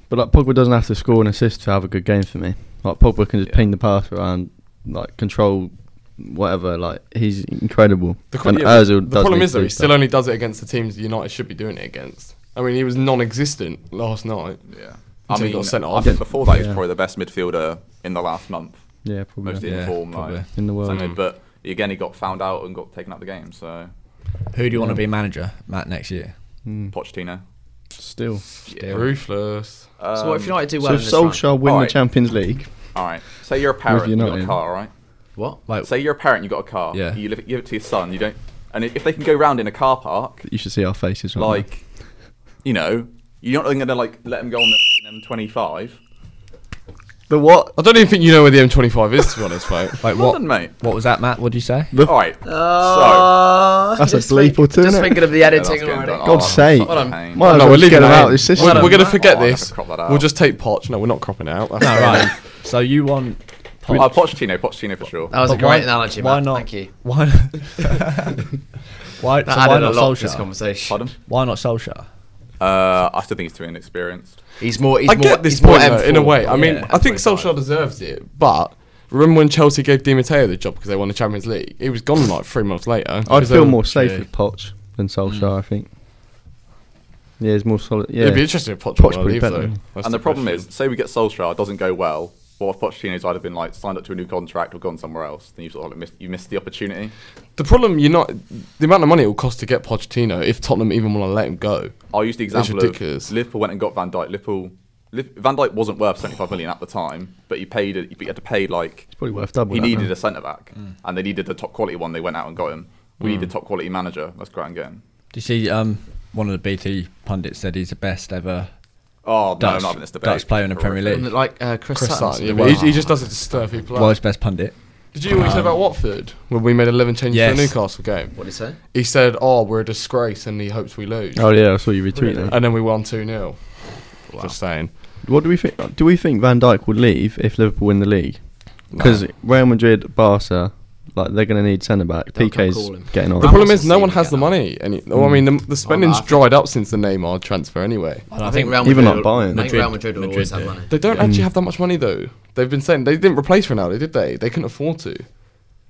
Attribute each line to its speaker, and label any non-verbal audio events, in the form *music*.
Speaker 1: But like Pogba doesn't have to score an assist to have a good game for me. Like Pogba can just
Speaker 2: Yeah.
Speaker 1: ping the pass around, like control whatever. Like he's incredible.
Speaker 3: The, qu-
Speaker 1: and
Speaker 3: yeah,
Speaker 1: Ozil
Speaker 3: the
Speaker 1: does
Speaker 3: problem
Speaker 1: need
Speaker 3: is
Speaker 1: to
Speaker 3: though
Speaker 1: do
Speaker 3: he
Speaker 1: stuff.
Speaker 3: still only does it against the teams United should be doing it against. I mean, he was non-existent last night.
Speaker 2: yeah. I
Speaker 3: Until he
Speaker 2: mean,
Speaker 3: got sent
Speaker 2: I
Speaker 3: off.
Speaker 2: think before that, he's
Speaker 1: Yeah.
Speaker 2: probably the best midfielder in the last month,
Speaker 1: yeah, probably
Speaker 2: most
Speaker 1: yeah.
Speaker 2: in
Speaker 4: Yeah,
Speaker 2: form,
Speaker 4: probably.
Speaker 2: like,
Speaker 1: in the world.
Speaker 2: something. But again, he got found out and got taken out of the game. So
Speaker 4: Who do you
Speaker 2: Mm.
Speaker 4: want to be manager, Matt, next year?
Speaker 1: Mm,
Speaker 2: Pochettino.
Speaker 1: still.
Speaker 3: Ruthless.
Speaker 5: so what if
Speaker 2: Um,
Speaker 5: United do well
Speaker 1: So
Speaker 5: in
Speaker 1: if
Speaker 5: this round?
Speaker 1: Solskjaer win
Speaker 2: Alright.
Speaker 1: the Champions League,
Speaker 2: All right. Say you're a parent, you got a
Speaker 1: United.
Speaker 2: car, all right?
Speaker 5: What?
Speaker 4: Like,
Speaker 2: Say you're a parent, you got a car.
Speaker 4: Yeah.
Speaker 2: You live, give it to your son. You don't. And if they can go round in a car park,
Speaker 1: you should see our faces. Right now.
Speaker 2: like, you know, you're not going to like let them go on the M25.
Speaker 1: the what?
Speaker 3: I don't even think you know where the M25 is, to be honest, mate.
Speaker 4: like
Speaker 2: Well
Speaker 4: what?
Speaker 2: done, mate.
Speaker 4: What was that, Matt? What did you say?
Speaker 1: The
Speaker 2: All right.
Speaker 5: Uh,
Speaker 1: That's a
Speaker 5: just
Speaker 1: bleep
Speaker 5: think-
Speaker 1: or two,
Speaker 5: Just
Speaker 1: innit?
Speaker 5: thinking of the
Speaker 2: Yeah, that's
Speaker 5: editing
Speaker 2: getting
Speaker 5: already.
Speaker 2: done.
Speaker 1: God's
Speaker 2: that's
Speaker 1: sake.
Speaker 2: such a
Speaker 5: Hold on.
Speaker 2: pain.
Speaker 1: Might as
Speaker 3: no,
Speaker 1: well just
Speaker 3: we're leaving
Speaker 1: get
Speaker 3: it
Speaker 1: him out
Speaker 3: in.
Speaker 1: of this
Speaker 3: We're,
Speaker 1: system.
Speaker 3: we're gonna forget
Speaker 2: Oh, I'll have
Speaker 3: this.
Speaker 2: to crop that out.
Speaker 3: We'll just take Poch. No, we're not cropping it out. That's
Speaker 4: No,
Speaker 3: *laughs*
Speaker 4: right.
Speaker 2: *laughs*
Speaker 4: So you want? Pog-
Speaker 2: Oh, Pochettino, Pochettino for sure.
Speaker 5: That was a
Speaker 4: But
Speaker 5: great
Speaker 4: why-
Speaker 5: analogy,
Speaker 4: why
Speaker 5: Matt.
Speaker 4: not-
Speaker 5: Thank you.
Speaker 4: Why?
Speaker 2: *laughs*
Speaker 4: why?
Speaker 5: That
Speaker 4: so why
Speaker 5: added a
Speaker 4: not
Speaker 5: lot to this
Speaker 4: Solskjaer?
Speaker 5: conversation.
Speaker 2: Pardon?
Speaker 4: Why not Solskjaer?
Speaker 2: Uh, I still think he's too inexperienced.
Speaker 5: He's more. He's
Speaker 3: I
Speaker 5: more,
Speaker 3: get this
Speaker 5: he's more
Speaker 3: point though, in a
Speaker 5: M4.
Speaker 3: way. I mean,
Speaker 5: Yeah,
Speaker 3: I think
Speaker 5: M25.
Speaker 3: Solskjaer deserves it, but remember when Chelsea gave Di Matteo the job because they won the Champions League? He was gone like three months later.
Speaker 1: I'd
Speaker 3: Because they
Speaker 1: feel
Speaker 3: were-
Speaker 1: more safe
Speaker 4: Yeah.
Speaker 1: with Poch than
Speaker 5: Hmm.
Speaker 1: Solskjaer, I think. Yeah, he's more solid. Yeah,
Speaker 3: It'd be interesting if Poch,
Speaker 1: Poch
Speaker 3: were
Speaker 1: would be
Speaker 3: leave,
Speaker 1: better.
Speaker 3: though.
Speaker 1: And
Speaker 3: That's
Speaker 2: and the problem
Speaker 3: question.
Speaker 2: is, say we get Solskjaer, it doesn't go well. What if Pochettino's either been like signed up to a new contract or gone somewhere else? Then you sort of like, missed, you missed the opportunity.
Speaker 3: The problem, you're not the amount of money it will cost to get Pochettino if Tottenham even want to let him go.
Speaker 2: I'll use the example of
Speaker 3: ridiculous.
Speaker 2: Liverpool went and got Van Dijk. Liverpool, Liv- Van Dijk wasn't worth 75 million at the time, but he paid. it- He had to pay like
Speaker 1: probably worth double
Speaker 2: he
Speaker 1: that
Speaker 2: needed
Speaker 1: now.
Speaker 2: a centre back,
Speaker 4: Mm.
Speaker 2: and they needed a top quality one. They went out and got him. We
Speaker 3: Mm.
Speaker 2: need a top quality manager. Let's go out and get him.
Speaker 4: Do you see? Um, one of the BT pundits said he's the best ever
Speaker 2: Oh no,
Speaker 4: Dutch,
Speaker 2: I'm not having this debate.
Speaker 4: Dutch player in the Premier
Speaker 2: Horrific.
Speaker 4: League.
Speaker 5: Like uh, Chris,
Speaker 3: Chris
Speaker 5: Sutton's
Speaker 3: Sutton,
Speaker 5: the
Speaker 3: yeah, but he,
Speaker 5: best.
Speaker 3: he just does it to stir people up.
Speaker 4: world's best pundit.
Speaker 3: Did you hear what he said about Watford when we made 11 changes for
Speaker 4: Yes.
Speaker 3: the Newcastle game?
Speaker 5: What did he say?
Speaker 3: He said, "Oh, we're a disgrace," and he hopes we lose.
Speaker 1: Oh yeah, I saw you retweet that.
Speaker 3: And then we won two 0 Just saying.
Speaker 1: What do we think? Do we think Van Dijk would leave if Liverpool win the league? Because Real Madrid, Barca, like they're going to need centre back.
Speaker 5: They'll come
Speaker 1: PK's
Speaker 5: call him.
Speaker 1: getting on.
Speaker 3: The problem is,
Speaker 5: Ramos's
Speaker 3: no one
Speaker 5: seen
Speaker 3: has
Speaker 5: it
Speaker 3: the
Speaker 5: now.
Speaker 3: money. Any, well, I mean, the, the spending's
Speaker 5: I think-
Speaker 3: dried up since the Neymar transfer, anyway.
Speaker 4: I, don't think,
Speaker 5: Real
Speaker 1: Even
Speaker 5: Madrid
Speaker 1: like Bayern.
Speaker 5: I think Real
Speaker 4: Madrid-
Speaker 5: Madrid will
Speaker 4: Madrid
Speaker 5: always have
Speaker 4: do.
Speaker 5: money.
Speaker 3: They don't actually have that much money, though. They've been saying they didn't replace Ronaldo, did they? They couldn't afford to.